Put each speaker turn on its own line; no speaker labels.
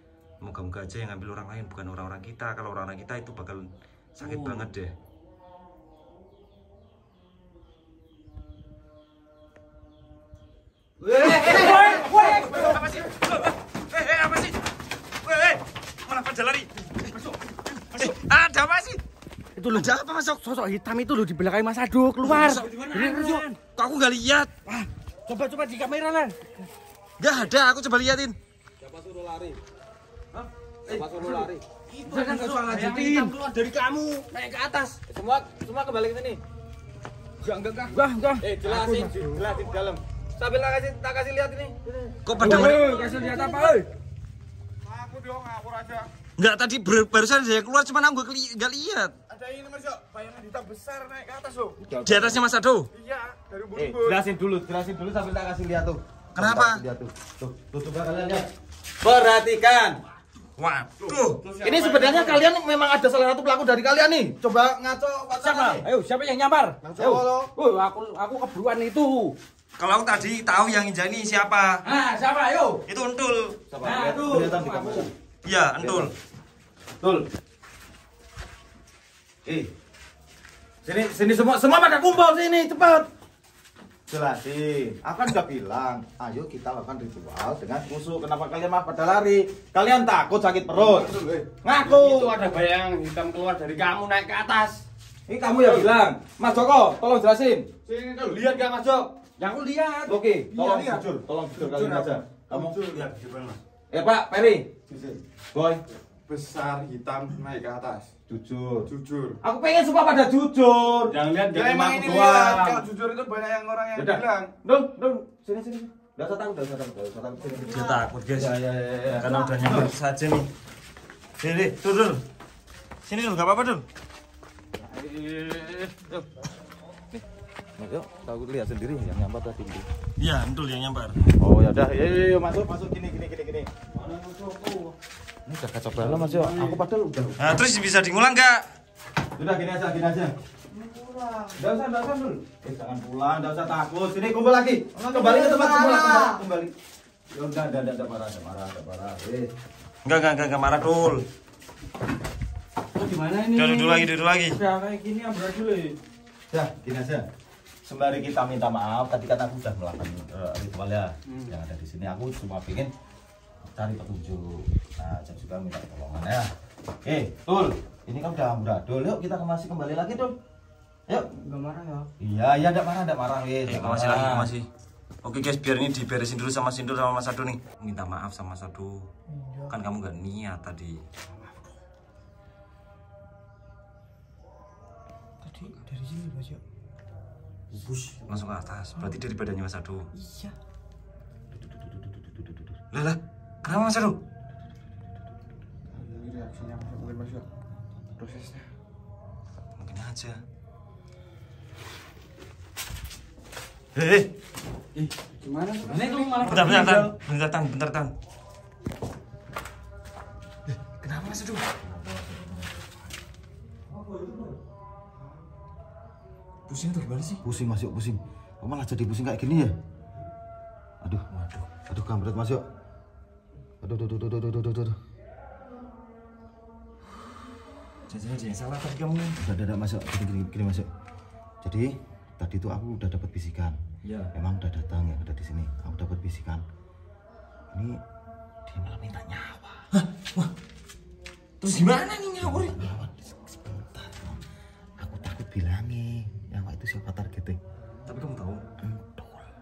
Moga-moga aja yang ngambil orang lain bukan orang-orang kita. Kalau orang-orang kita itu bakal sakit banget deh. apa sih? Eh, eh. Ada apa sih?
Itu loh.
Apa masuk?
Sosok hitam itu loh di belakang Mas Ado keluar.
Ini aku nggak lihat?
Coba coba di kamera lah.
Nggak ada, aku coba liatin.
Jangan kau lanjutin. keluar dari kamu naik ke atas.
Semua semua kembali ke sini.
Wah, wah.
Eh, jelasin, jelasin di dalam. Sambil tak kasih tak kasih lihat ini.
Kok pada nggak?
Kasih lihat apa, oi?
Aku dong, aku aja.
Nggak tadi ber- barusan yang keluar, cuman aku nggak keli- nggak lihat.
Ada ini Mas bayangan hitam besar naik ke atas loh.
Di atasnya Mas Ado.
Iya, dari
Eh,
buru-buru.
jelasin dulu, jelasin dulu sambil tak kasih lihat tuh.
Kenapa?
Lihat tuh. Tuh, tuh coba kalian lihat. Perhatikan.
Waduh.
Ini sebenarnya kalian memang ada salah satu pelaku dari kalian nih. Coba ngaco
Siapa? Ayo, siapa yang nyamar? Ayo. Woi, aku aku keburuan itu.
Kalau aku tadi tahu yang ini siapa?
Nah, siapa? Ayo.
Itu Entul.
Coba
Nah,
kamera.
Iya, Entul.
Betul. Eh. Sini sini semua semua pada kumpul sini cepat. Jelasin. Aku kan udah bilang, ayo kita lakukan ritual dengan musuh. Kenapa kalian malah pada lari? Kalian takut sakit perut. Ngaku.
Itu ada bayang hitam keluar dari kamu naik ke atas.
Ini kamu yang bilang. Mas Joko, tolong jelasin.
Sini kau lihat gak Mas Jok? Yang aku lihat.
Oke, tolong
lihat.
jujur. Tolong jujur kalian aja. Kamu.
lihat gimana mas
Eh Pak, Peri. Boy,
Besar hitam naik ke atas.
jujur.
Jujur.
Aku pengen sumpah pada jujur.
Jangan lihat
Ya
dia
emang
cuma
ini lihat. Kalau jujur itu banyak yang orang yang
Yaudah.
bilang.
Dong, dong. Sini, sini. Enggak usah takut, enggak usah takut, enggak usah takut. Sini, sini.
dia takut guys
Ya, ya, ya, ya.
karena udah nyamper saja nih Sini, deh, tur, tur. Sini dulu, gak apa-apa dul.
Mas, yuk, tahu lihat sendiri yang nyamper tadi.
Iya, betul yang nyamper.
Oh ya udah, ya, ya, ya, masuk, masuk gini, gini, gini, gini. Ini udah kacau balau mas yo. Aku padahal udah.
Nah, terus bisa diulang gak?
Udah gini aja, gini aja. Enggak usah, enggak usah dulu. Eh jangan pulang, enggak usah takut. Sini kumpul lagi. Kembali ke tempat semula, kembali. kembali. Ya udah, enggak, enggak, enggak marah, enggak marah, enggak marah. Eh,
Enggak, enggak, enggak, enggak marah dul.
Gimana ini?
Udah duduk lagi, duduk lagi.
Udah kayak gini ambil dulu. ya.
ya, gini aja. Sembari kita minta maaf, tadi kan aku sudah melakukan eh, ritual ya yang ada di sini. Aku cuma pengen cari petunjuk. Nah, saya juga minta pertolongan ya. Oke, Tul. Ini kan udah udah Dul. Yuk kita masih kembali lagi, Dul. Yuk.
Enggak marah ya.
Iya, iya, enggak marah, enggak marah, weh.
Eh, masih lagi, masih. Oke guys, biar ini diberesin dulu sama Sindul sama Mas Sadu nih. Minta maaf sama Mas Sadu. Kan kamu gak niat tadi.
Tadi dari sini Mas yuk.
Bus langsung ke atas. Berarti dari badannya Mas Sadu.
Iya.
Lah lah, kenapa Mas?
Ini reaksinya Mas mungkin Mas. Prosesnya.
Mungkin aja. Hei,
Ih, gimana? Gimana itu malah
bentar, bentar, tan. bentar, tan, bentar, tan. Eh, kenapa Mas? Pusing tuh gimana sih?
Pusing Mas Yuk, pusing. Kok malah jadi pusing kayak gini ya? Aduh, waduh. Aduh, kampret Mas Yuk. Aduh, aduh, aduh, aduh, aduh, aduh, aduh.
Jangan yang salah tadi kamu.
Udah, udah, udah, Mas Yuk. Gini, gini, gini Mas Yuk. Jadi, tadi tuh aku udah dapat bisikan.
Iya.
Memang udah datang yang ada di sini. Aku dapat bisikan. Ini dia malah minta nyawa.
Terus gimana nih ngawur?
Nyawa sebentar. Aku takut bilangin. Nyawa itu siapa targetnya?
Tapi kamu tahu?
Entol.